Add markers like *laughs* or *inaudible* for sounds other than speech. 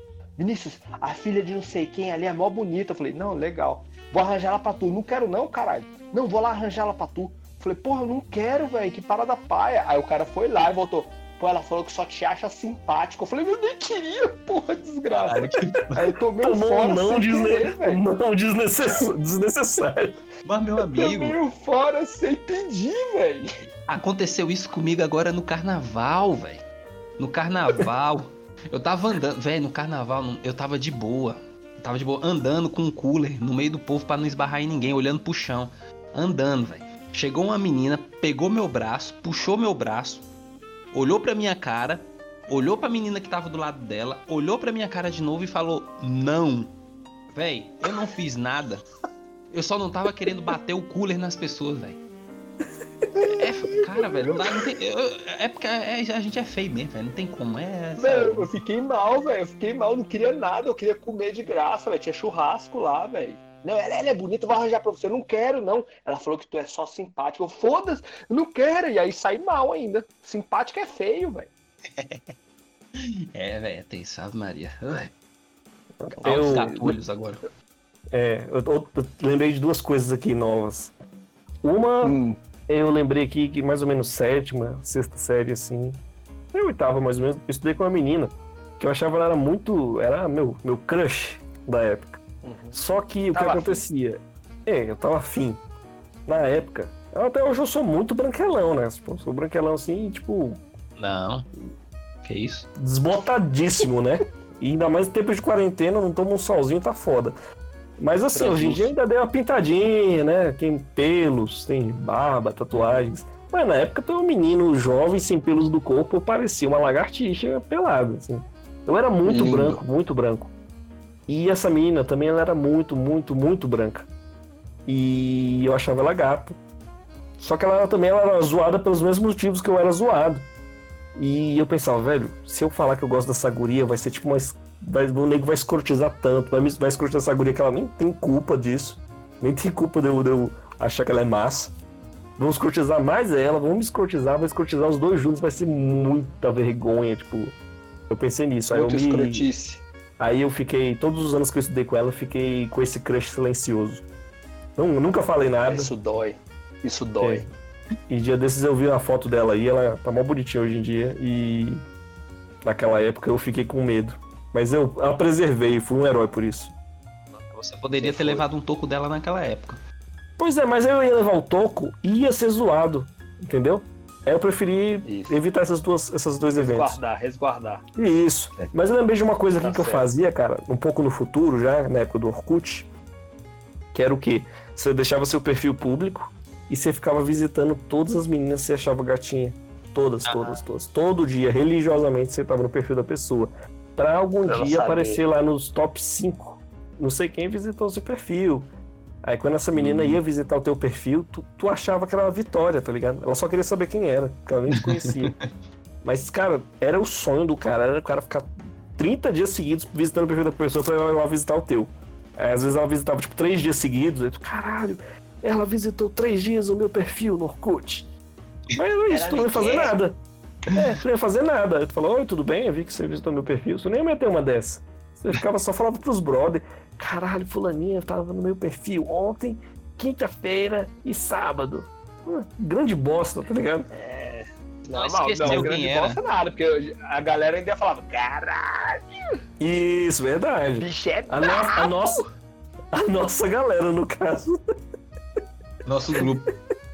Vinícius, a filha de não sei quem ali é mó bonita. Eu falei, não, legal. Vou arranjar ela pra tu. Não quero, não, caralho. Não, vou lá arranjar ela pra tu. Falei, porra, eu não quero, velho. Que parada paia. Aí o cara foi lá e voltou. Pô, ela falou que só te acha simpático. Eu falei, eu nem queria, porra, desgraça. Caralho, que... *laughs* Aí eu tomei um fora não, sem desne... querer, não desnecess... desnecessário. Mas, meu amigo, Tomei um fora sem pedir, velho. aconteceu isso comigo agora no carnaval, velho. No carnaval. Eu tava andando, velho, no carnaval eu tava de boa. Tava de boa, andando com um cooler no meio do povo pra não esbarrar em ninguém, olhando pro chão. Andando, velho. Chegou uma menina, pegou meu braço, puxou meu braço, olhou pra minha cara, olhou pra menina que tava do lado dela, olhou pra minha cara de novo e falou: Não. Véi, eu não fiz nada. Eu só não tava querendo bater o cooler nas pessoas, velho. É, cara, velho, não dá, não tem, é porque é- a gente é feio mesmo, velho, não tem como. É, Velho, eu fiquei mal, velho. Eu fiquei mal, não queria nada, eu queria comer de graça, velho. Tinha churrasco lá, velho. Não, ela, ela é bonita, eu vou arranjar pra você. Eu não quero, não. Ela falou que tu é só simpático. Eu, foda-se, eu não quero. E aí sai mal ainda. Simpático é feio, velho. *laughs* é, velho, tem sabe, Maria. Ai, Eu- Altos gatulhos agora. É, eu, eu- eu lembrei de duas coisas aqui novas. Uma, Hum. Eu lembrei aqui que mais ou menos sétima, sexta série, assim. Eu oitava, mais ou menos, eu estudei com uma menina que eu achava ela era muito. Era meu, meu crush da época. Só que o que Tava acontecia? É, eu tava afim. Na época. Até hoje eu sou muito branquelão, né? Tipo, sou branquelão assim, tipo, Não. Que isso? desbotadíssimo, né? *laughs* E ainda mais em tempo de quarentena, não toma um solzinho, tá foda. Mas assim, hoje em dia ainda deu uma pintadinha, né? Tem pelos, tem barba, tatuagens. Mas na época tem um menino jovem sem pelos do corpo, parecia uma lagartixa pelada, assim. Eu era muito Lindo. branco, muito branco. E essa menina também, ela era muito, muito, muito branca. E eu achava ela gata. Só que ela também ela era zoada pelos mesmos motivos que eu era zoado. E eu pensava, velho, se eu falar que eu gosto dessa guria, vai ser tipo uma. Vai, o nego vai escrotizar tanto, vai, me- vai escrotizar essa guria que ela nem tem culpa disso. Nem tem culpa de eu, de eu achar que ela é massa. Vamos escrotizar mais ela, vamos me escrotizar, vai escrotizar os dois juntos, vai ser muita vergonha, tipo. Eu pensei nisso. Aí eu, Muito me, escrotice. aí eu fiquei, todos os anos que eu estudei com ela, eu fiquei com esse crush silencioso. Não, nunca falei nada. Isso dói. Isso dói. É. E dia desses eu vi uma foto dela aí, ela tá mó bonitinha hoje em dia. E naquela época eu fiquei com medo. Mas eu a preservei, fui um herói por isso. Você poderia Você ter foi. levado um toco dela naquela época. Pois é, mas eu ia levar o toco e ia ser zoado, entendeu? Aí eu preferi Isso. evitar essas duas, esses dois eventos. Resguardar, resguardar. Isso. Mas eu lembrei de uma coisa aqui Tá que eu fazia, cara, um pouco no futuro já, na época do Orkut, que era o quê? Você deixava seu perfil público e você ficava visitando todas as meninas que você achava gatinha. Todas, todas, todas. Todo dia, religiosamente, você tava no perfil da pessoa. Pra algum Pra dia aparecer lá nos top 5. Não sei quem visitou o seu perfil. Aí quando essa menina Hum. ia visitar o teu perfil, tu, tu achava que era uma vitória, tá ligado? Ela só queria saber quem era, porque ela nem te conhecia. *laughs* Mas, cara, era o sonho do cara, era o cara ficar 30 dias seguidos visitando o perfil da pessoa pra ela ir lá visitar o teu. Aí, às vezes ela visitava, tipo, três dias seguidos, aí tu, caralho, ela visitou três dias o meu perfil no Orkut. Mas era isso, tu não ia fazer nada. É, tu não ia fazer nada. Tu falou, oi, tudo bem? Eu vi que você visitou meu perfil. Você nem ia meter uma dessa. Você ficava só falando pros brother, caralho, fulaninha tava no meu perfil ontem, quinta-feira e sábado. Hum, grande bosta, tá ligado? Não, Não, esqueceu não, quem grande era. bosta nada, porque a galera ainda falava, caralho, Isso, verdade. bicho é A, no- a nossa, a nossa galera, no caso. Nosso grupo.